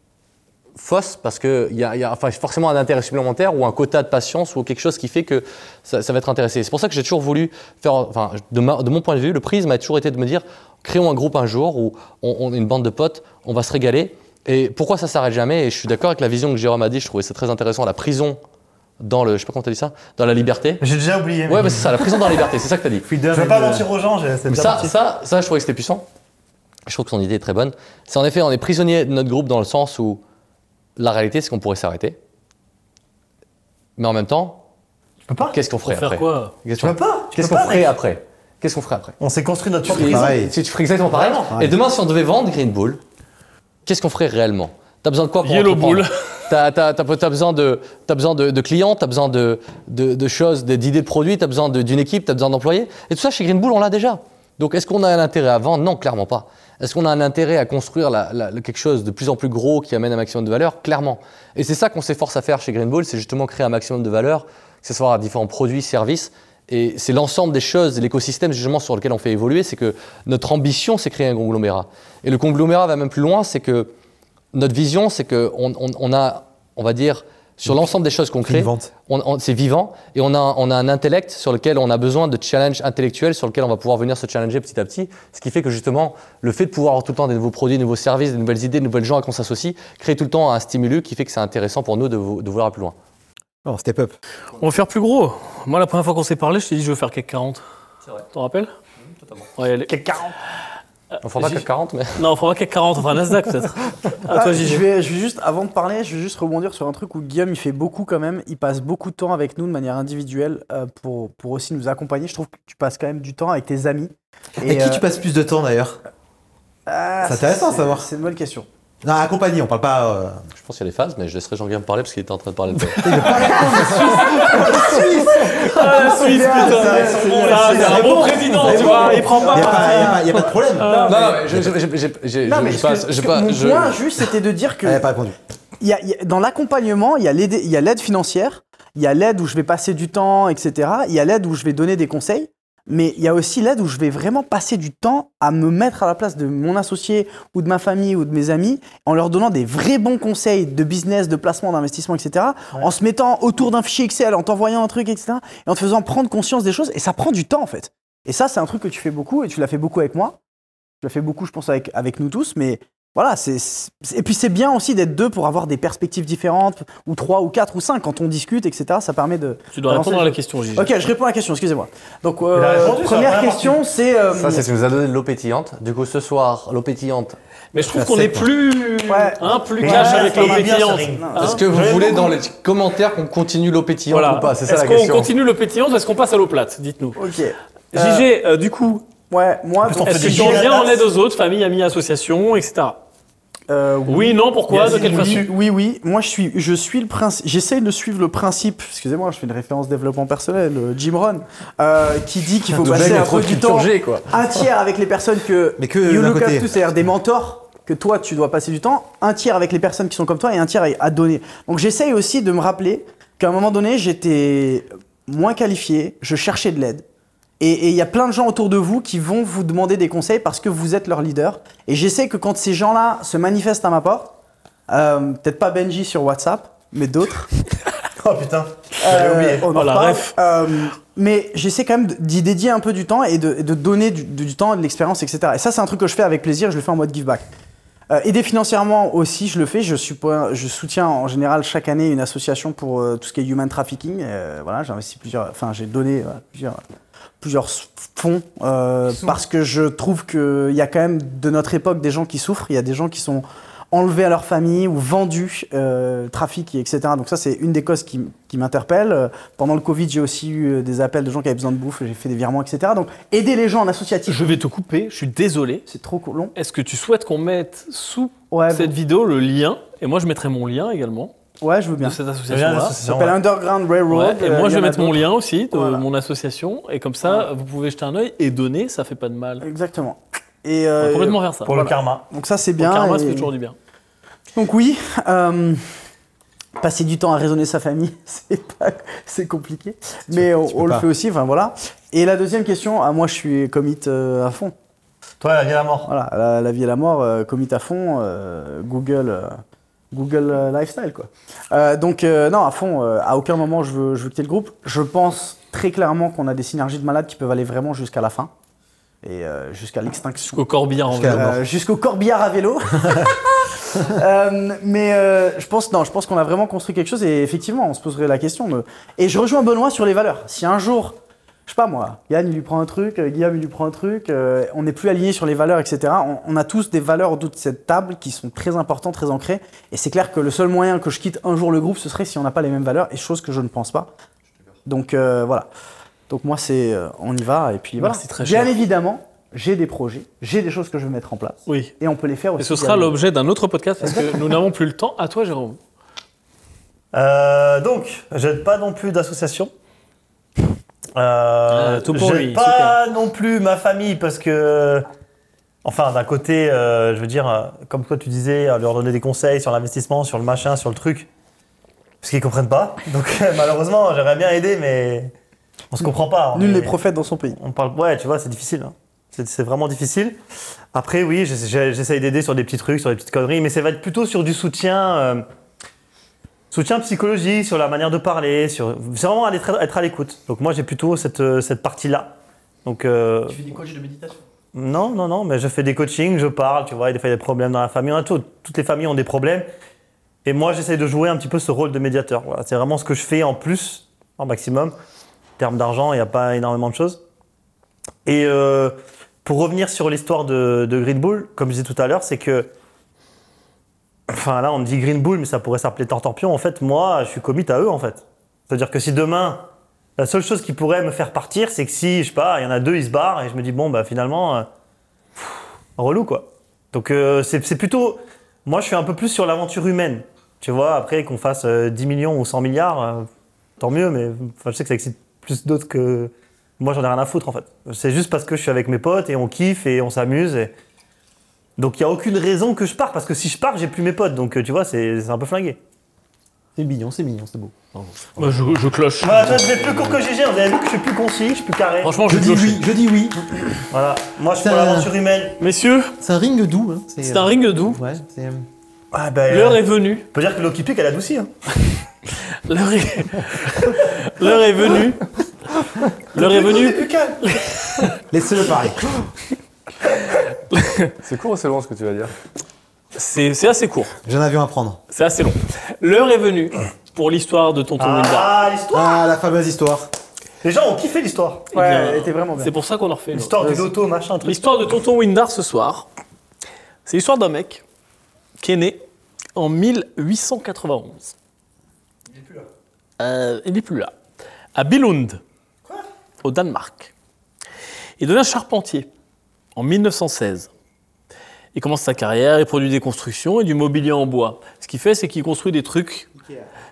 fausses parce qu'il y a, il y a- enfin, forcément un intérêt supplémentaire ou un quota de patience ou quelque chose qui fait que ça, ça va être intéressé. C'est pour ça que j'ai toujours voulu faire, enfin, de, ma- de mon point de vue, le prisme a toujours été de me dire créons un groupe un jour où on, on est une bande de potes, on va se régaler. Et pourquoi ça s'arrête jamais Et je suis d'accord avec la vision que Jérôme a dit, je trouvais ça très intéressant, la prison dans le, je sais pas comment t'as dit ça, dans la liberté. J'ai déjà oublié. Ouais, mais c'est ça, la prison dans la liberté, c'est ça que t'as dit. je veux pas mentir aux gens, j'ai- c'est Mais déjà ça, parti. ça, ça, je trouvais que c'était puissant. Je trouve que son idée est très bonne. C'est en effet, on est prisonnier de notre groupe dans le sens où la réalité, c'est qu'on pourrait s'arrêter. Mais en même temps, Tu peux pas qu'est-ce qu'on Pour ferait faire après quoi Tu peux pas Tu Qu'est-ce peux qu'on pas, ferait mec. après Qu'est-ce qu'on ferait après On s'est construit notre Et propre. pareil. Si tu ferais exactement pareil. Et demain, si on devait vendre Green Bull, qu'est-ce qu'on ferait réellement T'as besoin de quoi pour Yellow entreprendre Bull. T'as t'as- t'as- t'as besoin, de, t'as besoin de, de clients, t'as besoin de, de, de choses, de- d'idées de produits, t'as besoin de- d'une équipe, t'as besoin d'employés. Et tout ça, chez Green Bull, on l'a déjà. Donc, est-ce qu'on a un intérêt à vendre Non, clairement pas. Est-ce qu'on a un intérêt à construire la- la- la- quelque chose de plus en plus gros qui amène un maximum de valeur Clairement. Et c'est ça qu'on s'efforce à faire chez Green Bull, c'est justement créer un maximum de valeur, que ce soit à différents produits, services. Et c'est l'ensemble des choses, l'écosystème justement sur lequel on fait évoluer, c'est que notre ambition, c'est créer un conglomérat. Et le conglomérat va même plus loin, c'est que notre vision, c'est qu'on on, on a, on va dire, sur l'ensemble des choses qu'on crée, Vivante. on- on- c'est vivant et on a, on a un intellect sur lequel on a besoin de challenge intellectuel sur lequel on va pouvoir venir se challenger petit à petit. Ce qui fait que justement, le fait de pouvoir avoir tout le temps des nouveaux produits, des nouveaux services, des nouvelles idées, des nouvelles gens à qu'on s'associe, crée tout le temps un stimulus qui fait que c'est intéressant pour nous de, vou- de vouloir aller plus loin. Non, step up. On va faire plus gros. Moi, la première fois qu'on s'est parlé, je t'ai dit je veux faire CAC 40. C'est vrai. T'en rappelles Ouais, allez. Quel 40 On fera pas Vas-y. que 40, mais. Non, on fera pas CAC 40, on fera Nasdaq peut-être. À Ah, toi, je, Gigi. vais, je vais juste, avant de parler, je vais juste rebondir sur un truc où Guillaume, il fait beaucoup quand même. Il passe beaucoup de temps avec nous de manière individuelle euh, pour, pour aussi nous accompagner. Je trouve que tu passes quand même du temps avec tes amis. euh, Et, euh, qui tu passes plus de temps d'ailleurs C'est intéressant à savoir. ah, C'est une bonne question. Non, accompagné, on parle pas. euh, Je pense qu'il y a des phases, mais je laisserai Jean-Guillaume parler parce qu'il était en train de parler de toi. Ah, la Suisse, putain. c'est- Ça, c'est- C'est un bon président, tu vois. Il prend Il n'y a, pas. Euh, pas- y a pas- y a pas de problème. non, non, mais je- je- je- j'ai- j'ai- Non, mais je ce que- passe- ce je que pas- mon je- point juste, c'était de dire que Elle n'a pas répondu. il y a- il y a- dans l'accompagnement, il y a l'aide il y a l'aide financière, il y a l'aide où je vais passer du temps, etc. Il y a l'aide où je vais donner des conseils, mais il y a aussi l'aide où je vais vraiment passer du temps à me mettre à la place de mon associé ou de ma famille ou de mes amis, en leur donnant des vrais bons conseils de business, de placement, d'investissement, etc. En se mettant autour d'un fichier Excel, en t'envoyant un truc, etc. Et en te faisant prendre conscience des choses. Et ça prend du temps, en fait. Et ça, c'est un truc que tu fais beaucoup, et tu l'as fait beaucoup avec moi. Tu l'as fait beaucoup, je pense, avec, avec nous tous, mais voilà, c'est c'est- et puis c'est bien aussi d'être deux pour avoir des perspectives différentes, ou trois, ou quatre, ou cinq quand on discute, etc. Ça permet de. Tu dois d'avancer. répondre à la question, Gigi. Ok, je réponds à la question. Excusez-moi. Donc euh, Il a répondu, ça, première vraiment. question, c'est. euh, Ça, c'est ce qui nous a donné de l'eau pétillante. Du coup, ce soir, l'eau pétillante. Mais je trouve qu'on est plus. Ouais. Hein, plus Ouais, cash ouais, avec ça l'eau va bien, pétillante. ce ring. Hein Est-ce que vous J'avais voulez beaucoup- dans les commentaires qu'on continue l'eau pétillante Voilà. ou pas C'est ça Est-ce la qu'on question. continue l'eau pétillante ou est-ce qu'on passe à l'eau plate Dites-nous. ok. Euh, Gigi, euh, du coup, Ouais, moi. Parce qu'on pour- fait est-ce des que tu choses. reviens en aide aux autres, famille, amis, association, etc. Euh, Oui, non, pourquoi De Yacine, quelle oui, façon Oui, oui. Moi, je suis, je suis le principe. J'essaye de suivre le principe. Excusez-moi, je fais une référence développement personnel. euh, Jim Rohn, euh, qui dit qu'il faut Le mec passer a un trop peu de du temps, culture G, quoi. un tiers avec les personnes que, Mais que you d'un look up côté. to, c'est-à-dire des mentors que toi tu dois passer du temps, un tiers avec les personnes qui sont comme toi et un tiers à donner. Donc j'essaye aussi de me rappeler qu'à un moment donné j'étais moins qualifié, je cherchais de l'aide. Et et il y a plein de gens autour de vous qui vont vous demander des conseils parce que vous êtes leur leader. Et j'essaie que quand ces gens-là se manifestent à ma porte, euh, peut-être pas Benji sur WhatsApp, mais d'autres, Oh putain, j'avais euh, oublié. on en Oh, la reparle. ref. Euh, mais j'essaie quand même d'y dédier un peu du temps et de, et de donner du, du- du temps, de l'expérience, etc. Et ça, c'est un truc que je fais avec plaisir, je le fais en mode give back. Euh, aider financièrement aussi, je le fais. Je, suis pas- je soutiens en général chaque année une association pour euh, tout ce qui est human trafficking. Euh, voilà, j'ai investi plusieurs, enfin j'ai donné voilà, plusieurs, plusieurs s- fonds euh, parce que je trouve qu'il y a quand même de notre époque des gens qui souffrent. Il y a des gens qui sont enlevés à leur famille ou vendus, euh, trafic, etc. Donc ça, c'est une des causes qui, m- qui m'interpelle. Euh, Pendant le Covid, j'ai aussi eu euh, des appels de gens qui avaient besoin de bouffe, j'ai fait des virements, etc. Donc aider les gens en associatif, Je vais te couper, je suis désolé. c'est trop long. Est-ce que tu souhaites qu'on mette sous Ouais, cette vidéo le lien Et moi, je mettrai mon lien également bon. ouais, je veux bien. de cette Regarde, association-là. c'est Ça s'appelle vraiment- Underground Ouais, Railroad. et euh, moi, il je y vais en a mettre mon d'autres. lien aussi de Voilà. mon association. Et comme ça, vous pouvez jeter un œil et donner, ça fait pas de mal. Exactement. Et On va euh, complètement vers ça. Pour le karma. donc ça c'est Pour bien. le karma, et- ça fait toujours du bien. Donc oui, euh, passer du temps à raisonner sa famille, c'est pas, c'est compliqué, mais on, tu peux on le pas. fait aussi. Enfin voilà. Et la deuxième question, ah, moi je suis commit euh, à fond. Toi, la vie à la mort. Voilà, la, la vie et la mort, euh, commit à fond, euh, Google, euh, Google euh, Lifestyle, quoi. Euh, donc, euh, non, à fond, euh, à aucun moment je veux, je veux quitter le groupe. Je pense très clairement qu'on a des synergies de malades qui peuvent aller vraiment jusqu'à la fin et euh, jusqu'à l'extinction. Jusqu'au corbillard en Jusqu'à la vélo. mort. Euh, jusqu'au corbillard à vélo. Euh, mais euh, je pense non, je pense qu'on a vraiment construit quelque chose et effectivement, on se poserait la question. de- Et je rejoins Benoît sur les valeurs. Si un jour, je sais pas moi, Yann il lui prend un truc, euh, Guillaume il lui prend un truc, euh, on n'est plus aligné sur les valeurs, etc. On, on a tous des valeurs autour de cette table qui sont très importantes, très ancrées. Et c'est clair que le seul moyen que je quitte un jour le groupe, ce serait si on n'a pas les mêmes valeurs. Et chose que je ne pense pas. Donc euh, voilà. Donc moi c'est euh, on y va et puis voilà. Merci, très Bien cher. évidemment, j'ai des projets, j'ai des choses que je veux mettre en place Oui. et on peut les faire aussi. Et ce sera bien. l'objet d'un autre podcast parce que nous n'avons plus le temps. À toi, Jérôme. Euh, donc, j'aide pas non plus d'association. Euh, Ah, tout pour j'aide lui, pas non plus ma famille parce que, enfin, d'un côté, euh, je veux dire, euh, comme toi tu disais, euh, leur donner des conseils sur l'investissement, sur le machin, sur le truc, parce qu'ils comprennent pas. Donc malheureusement, j'aimerais bien aider, mais on se comprend pas. hein, On Nul est- n'est prophète dans son pays. On parle, ouais, tu vois, c'est difficile. hein. C'est c'est vraiment difficile. Après, oui, j'essa- j'ai- j'essaye d'aider sur des petits trucs, sur des petites conneries, mais ça va être plutôt sur du soutien, euh, soutien psychologique, sur la manière de parler, sur. C'est vraiment aller très- être à l'écoute. Donc moi, j'ai plutôt cette, euh, cette partie-là. Donc euh, fais des coachs de méditation. non, non, non, mais je fais des coachings, je parle, tu vois, il y a des fois, il y a des problèmes dans la famille, on a tout- toutes les familles ont des problèmes. Et moi, j'essaye de jouer un petit peu ce rôle de médiateur. Voilà, c'est vraiment ce que je fais en plus, en maximum. En termes d'argent, il n'y a pas énormément de choses. Et euh, pour revenir sur l'histoire de, de Green Bull, comme je disais tout à l'heure, c'est que. Enfin, là, on me dit Green Bull, mais ça pourrait s'appeler Tartampion. En fait, moi, je suis commit à eux, en fait. C'est-à-dire que si demain, la seule chose qui pourrait me faire partir, c'est que si, je sais pas, il y en a deux, ils se barrent, et je me dis, bon, bah finalement, euh, pff, relou, quoi. Donc euh, c'est c'est plutôt. Moi, je suis un peu plus sur l'aventure humaine. Tu vois, après qu'on fasse euh, 10 millions ou 100 milliards, euh, tant mieux, mais enfin, je sais que ça excite plus d'autres que. Moi, j'en ai rien à foutre, en fait. C'est juste parce que je suis avec mes potes et on kiffe et on s'amuse. et- Donc, il n'y a aucune raison que je pars, parce que si je pars, j'ai plus mes potes. Donc, euh, tu vois, c'est c'est un peu flingué. C'est mignon, c'est mignon, c'est beau. Bah, je, je cloche. Voilà, toi, c'est plus court que GG. Vous avez vu que je suis plus concis, je suis plus carré. Franchement, je, Je dis cloche. oui, je dis oui. Voilà. Moi, je suis Ça- pour l'aventure humaine. Messieurs, C'est un ring doux. hein. C'est un ring doux. Ouais, c'est. euh, Ah ben, l'heure est venue. on peut dire que l'eau qui pique, elle adoucit. Hein. L'heure est, l'heure est venue. L'heure est venue. Laissez-le parler. C'est court ou c'est long ce que tu vas dire C'est c'est assez court. J'ai un avion à prendre. C'est assez long. L'heure est venue pour l'histoire de Tonton Wilda. Ah, l'histoire Ah, la fameuse histoire. Les gens ont kiffé l'histoire. Eh Ouais, bien, elle était vraiment bien. C'est pour ça qu'on en refait. une autre. L'histoire du loto, machin, truc. L'histoire de Tonton Windar ce soir, c'est l'histoire d'un mec qui est né en 1891. Euh, Il n'est plus là. À Billund, au Danemark. Il devient charpentier en 1916. Il commence sa carrière, il produit des constructions et du mobilier en bois. Ce qu'il fait, c'est qu'il construit des trucs